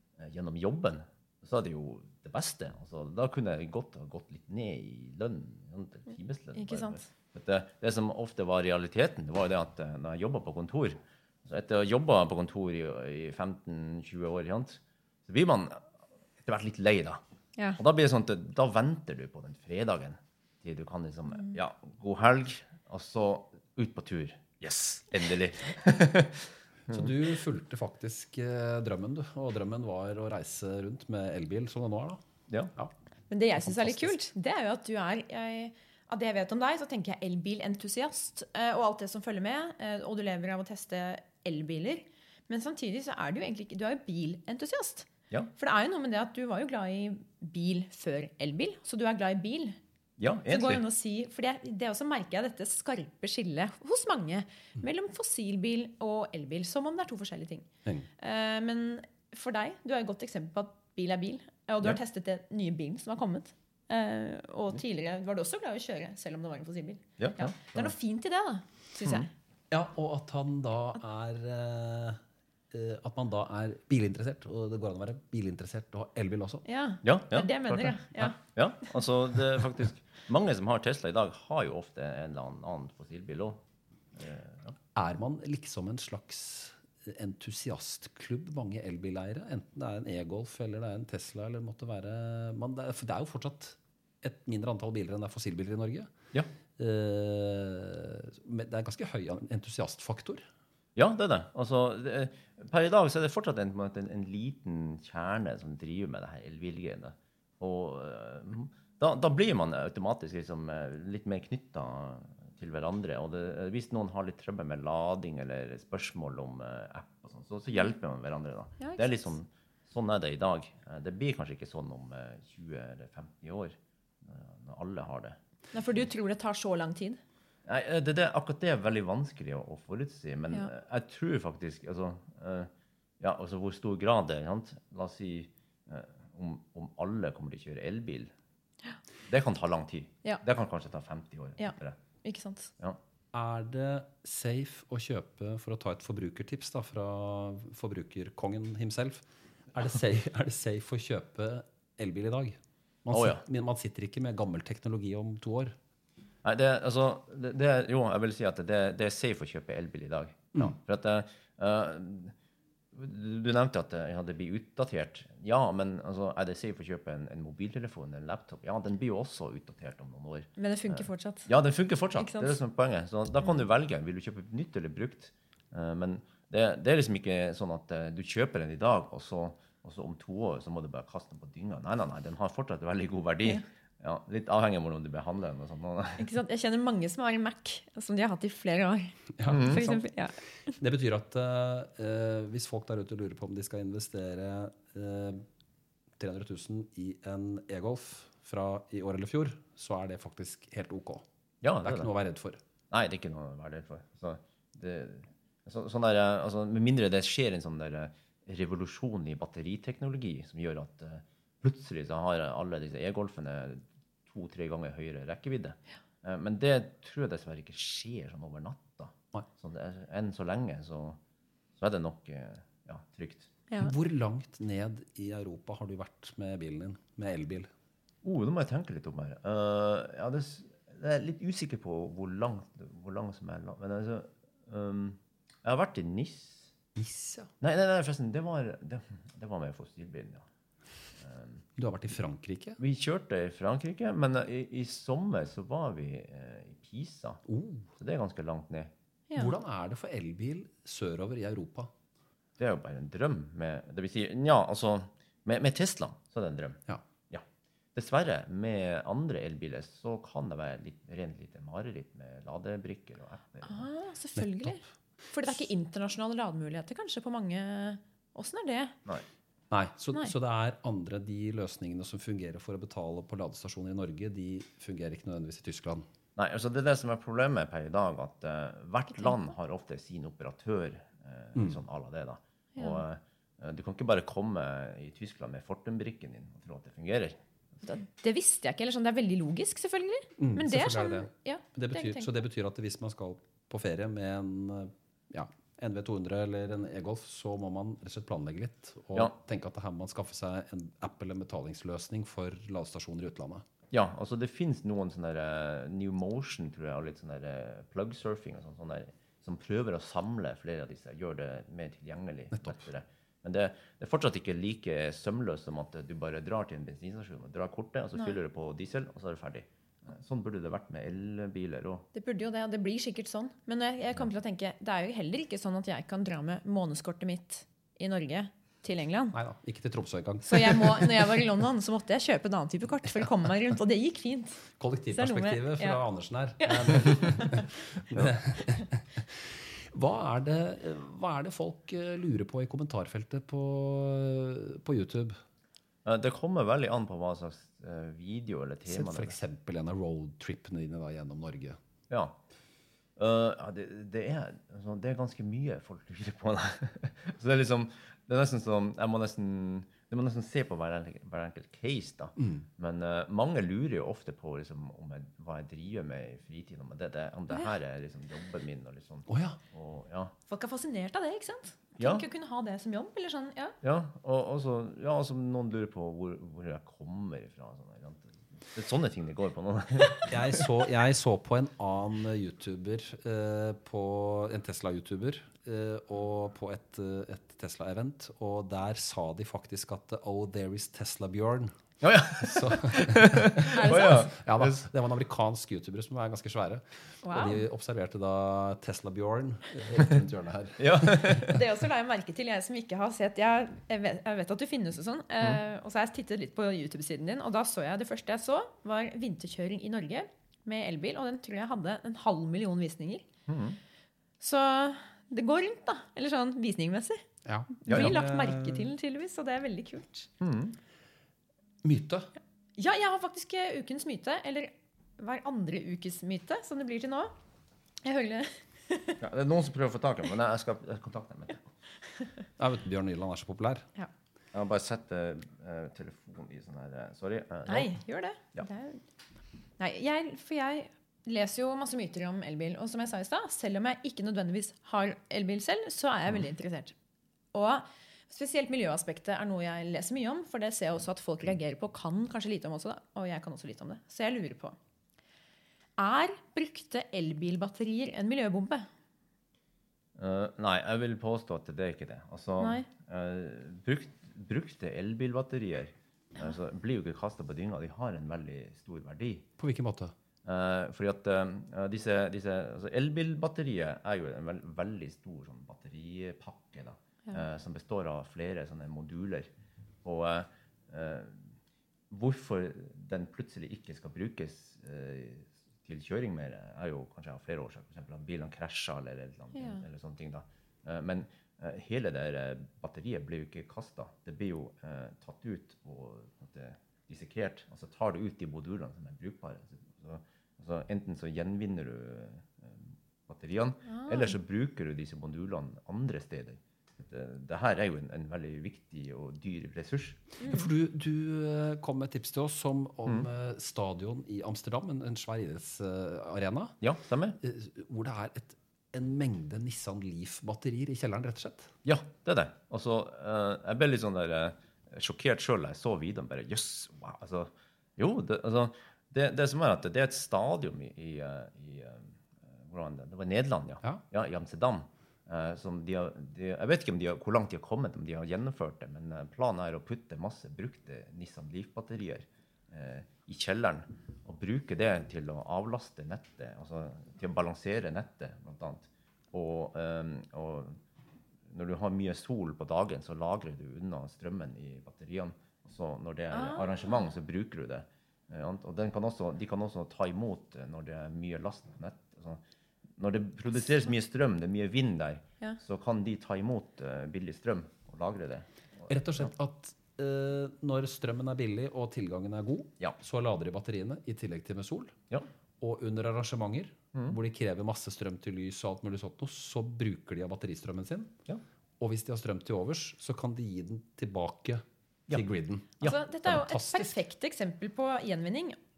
uh, gjennom jobben, så er det jo det beste. Altså, da kunne jeg godt ha gått litt ned i lønn. Timeslønn. Ikke sant? Det, det som ofte var realiteten, det var det at uh, når jeg jobba på kontor så Etter å ha jobba på kontor i, i 15-20 år, sant, så blir man etter hvert litt lei, da. Ja. Og da blir det sånn at da venter du på den fredagen til du kan liksom Ja, god helg, og så ut på tur. Yes! Endelig. Så du fulgte faktisk eh, drømmen, du. Og drømmen var å reise rundt med elbil, som det nå er, da. Ja. Ja. Men det jeg syns er litt kult, det er jo at du er jeg, Av det jeg vet om deg, så tenker jeg elbilentusiast eh, og alt det som følger med. eh, Og du lever av å teste elbiler. Men samtidig så er du jo egentlig ikke Du er jo bilentusiast. Ja. For det er jo noe med det at du var jo glad i bil før elbil, så du er glad i bil. Ja, Så går egentlig. an å si, for det, det også merker jeg dette skarpe skillet hos mange mellom fossilbil og elbil, som om det er to forskjellige ting. Mm. Eh, men for deg, du er et godt eksempel på at bil er bil, og du har testet den nye bilen som har kommet. Uh, og tidligere var du også glad i å kjøre, selv om det var en fossilbil. Ja, Ja. ja. Det er noe fint i det, da, syns jeg. Ja, og at han da er eh, At man da er bilinteressert. Og det går an å være bilinteressert og ha elbil også. Ja, Ja, det ja, det jeg mener, klart ja. ja. Ja, altså det er faktisk Mange som har Tesla i dag, har jo ofte en eller annen, annen fossilbil òg. Ja. Er man liksom en slags entusiastklubb, mange elbileiere? Enten det er en e-Golf eller det er en Tesla eller det måtte være man, det, er, for det er jo fortsatt et mindre antall biler enn det er fossilbiler i Norge. Ja. Eh, men det er ganske høy entusiastfaktor. Ja, det er det. Altså, det er, per i dag så er det fortsatt en, en, en, en liten kjerne som driver med det her elbilgreiene. Og eh, da, da blir man automatisk liksom, eh, litt mer knytta til hverandre. Og det, hvis noen har litt trøbbel med lading eller spørsmål om eh, app, og sånt, så, så hjelper man hverandre. da. Ja, det er liksom, sånn, er det i dag. Eh, Det blir kanskje ikke sånn om eh, 20 eller 50 år, eh, når alle har det. Nei, for du tror det tar så lang tid? Nei, eh, det, det, akkurat det er veldig vanskelig å, å forutsi. Men Ja. eh, jeg tror faktisk altså, uh, ja, altså Hvor stor grad det er. Sant? La oss si uh, om, om alle kommer til å kjøre elbil. Det kan ta lang tid. Ja. Det kan kanskje ta 50 år. Ja. det. Ikke sant? Ja. Er det safe å kjøpe, for å ta et forbrukertips da, fra forbrukerkongen himself, er det safe, er det safe å kjøpe elbil i dag? Man, oh, ja. man sitter ikke med gammel teknologi om to år. Nei, det, altså, det, det, jo, jeg vil si at det, det er safe å kjøpe elbil i dag. Ja. For at uh, du, nevnte at eh, ja, det blir utdatert. Ja, men altså, er det safe å kjøpe en, en mobiltelefon, en laptop? Ja, den blir jo også utdatert om noen år. Men det funker fortsatt. Ja, den funker fortsatt. Det er det som er poenget. Så da kan du velge. Vil du kjøpe nytt eller brukt? Uh, men det, det er liksom ikke sånn at uh, du kjøper den i dag, og så, og så om to år så må du bare kaste den på dynga. Nei, nei, nei, den har fortsatt veldig god verdi. Ja, litt avhengig av hvordan du behandler den. og sånt. Ikke sant? Jeg kjenner mange som har en Mac som de har hatt i flere år. Ja, For eksempel, ja. Det betyr at uh, hvis folk der ute lurer på om de skal investere uh, 300 000 i en e-Golf fra i år eller fjor, så er det faktisk helt ok. Ja, Det er ikke noe å være redd for. Nei, det er ikke noe å være redd for. Så det, så, sånn der, eh, altså, med mindre det skjer en sånn der revolusjon i batteriteknologi som gjør at uh, plutselig så har alle disse e-golfene to-tre ganger høyere rekkevidde. Ja. men det tror jeg dessverre ikke skjer sånn over natta. Så det er, enn så lenge så, så er det nok eh, ja, trygt. Ja. Hvor langt ned i Europa har du vært med bilen din, med elbil? Oh, nå må jeg tenke litt om her. Uh, ja, det, jeg er litt usikker på hvor langt, hvor langt som er langt. Men altså, um, jeg har vært i NIS. Niss, ja. Nei, nei, nei forresten, det var, det, det var med fossilbilen, ja. Du har vært i Frankrike? Vi kjørte i Frankrike, men eh, i, i sommer så var vi eh, i Pisa. Oh. Så det er ganske langt ned. Ja. Hvordan er det for elbil sørover i Europa? Det er jo bare en drøm. Med, det vil si, ja, altså, med, med Tesla så er det en drøm. Ja. Ja. Dessverre, med andre elbiler så kan det være litt, rent lite mareritt med ladebrikker og apper. Ah, selvfølgelig. For det er ikke internasjonale lademuligheter kanskje på mange Åssen er det? Nei. Nei så, Nei. så det er andre de løsningene som fungerer for å betale på ladestasjoner i Norge, de fungerer ikke nødvendigvis i Tyskland. Nei, altså Det er det som er problemet per i dag, at uh, hvert land har ofte sin operatør. eh, sånn à det da. Ja. Og uh, Du kan ikke bare komme i Tyskland med Fortum-brikken din og tro at det fungerer. Da- Det visste jeg ikke. eller sånn, Det er veldig logisk, selvfølgelig. Mm, Men det er sånn det ja, Det betyr, det så det betyr at hvis man skal på ferie med en ja, NV200 eller en e-Golf, så må man rett og slett planlegge litt og Ja. tenke at det her må man skaffe seg en app eller en betalingsløsning for ladestasjoner i utlandet. Ja, altså det fins noen sånne eh, New Motion, tror jeg, og litt sånn der eh, plug-surfing og sånn som prøver å samle flere av disse, gjør det mer tilgjengelig. Nettopp. lettere. Men det, det er fortsatt ikke like sømløst som at du bare drar til en bensinstasjon og drar kortet, og så Nei. fyller du på diesel, og så er du ferdig. Eh, Sånn burde det vært med elbiler òg. Det burde jo det, og det blir sikkert sånn. Men jeg, jeg kommer til å tenke, det er jo heller ikke sånn at jeg kan dra med månedskortet mitt i Norge til England. Nei da, ikke til Tromsø engang. Så jeg må, når jeg var i London, så måtte jeg kjøpe en annen type kort for å komme meg rundt. Og det gikk fint. Kollektivperspektivet er fra ja. Andersen her. Hva er, det, hva er det folk eh, lurer på i kommentarfeltet på, på YouTube? Eh, Det kommer veldig an på hva slags eh, video eller tema Sett f.eks. en av roadtripene dine da, gjennom Norge. Ja. Uh, ja det, det, er, altså, det er ganske mye folk lurer på. Så det er liksom Det er nesten sånn Jeg må nesten, du må nesten se på hver enkelt, hver enkelt case. da. Men uh, mange lurer jo ofte på liksom, om jeg, hva jeg driver med i fritiden. Om det, det, om det her er liksom jobben min. og liksom, Oh, ja. og, ja. Folk er fascinert av det, ikke sant? Ja. Tenk å kunne ha det som jobb. eller sånn, ja. Ja, og så ja, altså noen lurer på hvor, hvor jeg kommer ifra. Sånn, det er sånne ting det går på nå. Jeg så, jeg så på en annen YouTuber, eh, på en Tesla-YouTuber, og på et, eh, et Tesla-event, og der sa de faktisk at Oh, there is Tesla-Bjørn. ja, ja. Så, Er det ja. sant? ja da, det var en amerikansk YouTuber som er ganske svære. Wow. Og de observerte da Tesla-Bjørn helt rundt hjørnet her. ja. Det også la jeg merke til, jeg som ikke har sett Jeg, jeg, vet, jeg vet at du finnes og sånn. Eh, og så har jeg tittet litt på YouTube-siden din, og da så jeg det første jeg så, var vinterkjøring i Norge med elbil. Og den tror jeg hadde en halv million visninger. Mm. Så det går rundt, da. Eller sånn visningmessig. Ja. Ja, blir lagt merke til, tydeligvis, og det er veldig kult. Mm. Myte. Ja, jeg har faktisk eh, ukens myte. Eller hver andre ukes myte, som det blir til nå. Jeg hører Ja, det er noen som prøver å få tak i meg, men jeg skal, kontakte dem. Jeg vet, Bjørn Nyland er så populær. Ja. Jeg må bare sette uh, telefonen i sånn her eh, Sorry. Uh. Nei, gjør det. Ja. det er, nei, jeg, for jeg leser jo masse myter om elbil. Og som jeg sa i stad, selv om jeg ikke nødvendigvis har elbil selv, så er jeg veldig interessert. Og spesielt miljøaspektet er noe jeg leser mye om, for det ser jeg også at folk reagerer på, kan kanskje lite om også, da. Og jeg kan også lite om det. Så jeg lurer på Er brukte elbilbatterier en miljøbombe? Uh, nei, jeg vil påstå at det er ikke det. Altså, eh, brukt, brukte elbilbatterier altså, blir jo ikke kasta på dynga. De har en veldig stor verdi. På hvilken måte? Eh, fordi at uh, disse, disse altså Elbilbatteriet er jo en veld, veldig stor sånn, batteripakke da, eh, som består av flere sånne moduler. Og hvorfor den plutselig ikke skal brukes til kjøring mer, er jo kanskje av flere årsaker. F.eks. at bilene krasjer eller, eller, annet, Ja. eller sånne ting. da. Men hele det batteriet blir jo ikke kasta. Det blir jo tatt ut og dissekert, og så dissekert. Altså tar du ut de modulene som er brukbare. Så, så, altså, enten så gjenvinner du batteriene, batteriene, eller så bruker du disse modulene andre steder. Det, det her er jo en, en veldig viktig og dyr ressurs. Ja, For du, du eh, kom med et tips til oss som, om mm. stadion i Amsterdam, en, en svær idrettsarena, Ja, stemmer? eh, hvor det er et, en mengde Nissan Leaf-batterier i kjelleren, rett og slett. Ja, det er det. Altså, eh, jeg ble litt sånn der eh, sjokkert sjøl da jeg så videoen. bare, Jøss, wow. Altså, jo, det, altså, det, det som er at det er et stadium i, i, eh, i eh, hvor var det? det var i Nederland, ja. Ja. I Amsterdam. eh, som de har, de, jeg vet ikke om de har, hvor langt de har kommet, om de har gjennomført det, men planen er å putte masse brukte Nissan Leaf-batterier eh, i kjelleren. Og bruke det til å avlaste nettet, altså til å balansere nettet, blant annet. Og, eh, og når du har mye sol på dagen, så lagrer du unna strømmen i batteriene. Så når det er Ah. arrangement, så bruker du det. Eh, Og den kan også, de kan også ta imot eh, når det er mye last på nett. Altså, når det produseres mye strøm, det er mye vind der, Ja. så kan de ta imot eh, billig strøm og lagre det. Rett og slett at uh, når strømmen er billig og tilgangen er god, Ja. så lader de batteriene i tillegg til med sol. Ja. Og under arrangementer hvor de krever masse strøm til lys, og alt mulig sånt, så bruker de av batteristrømmen sin. Ja. Og hvis de har strøm til overs, så kan de gi den tilbake Ja. til griden. Ja, Altså, dette er jo et perfekt eksempel på gjenvinning.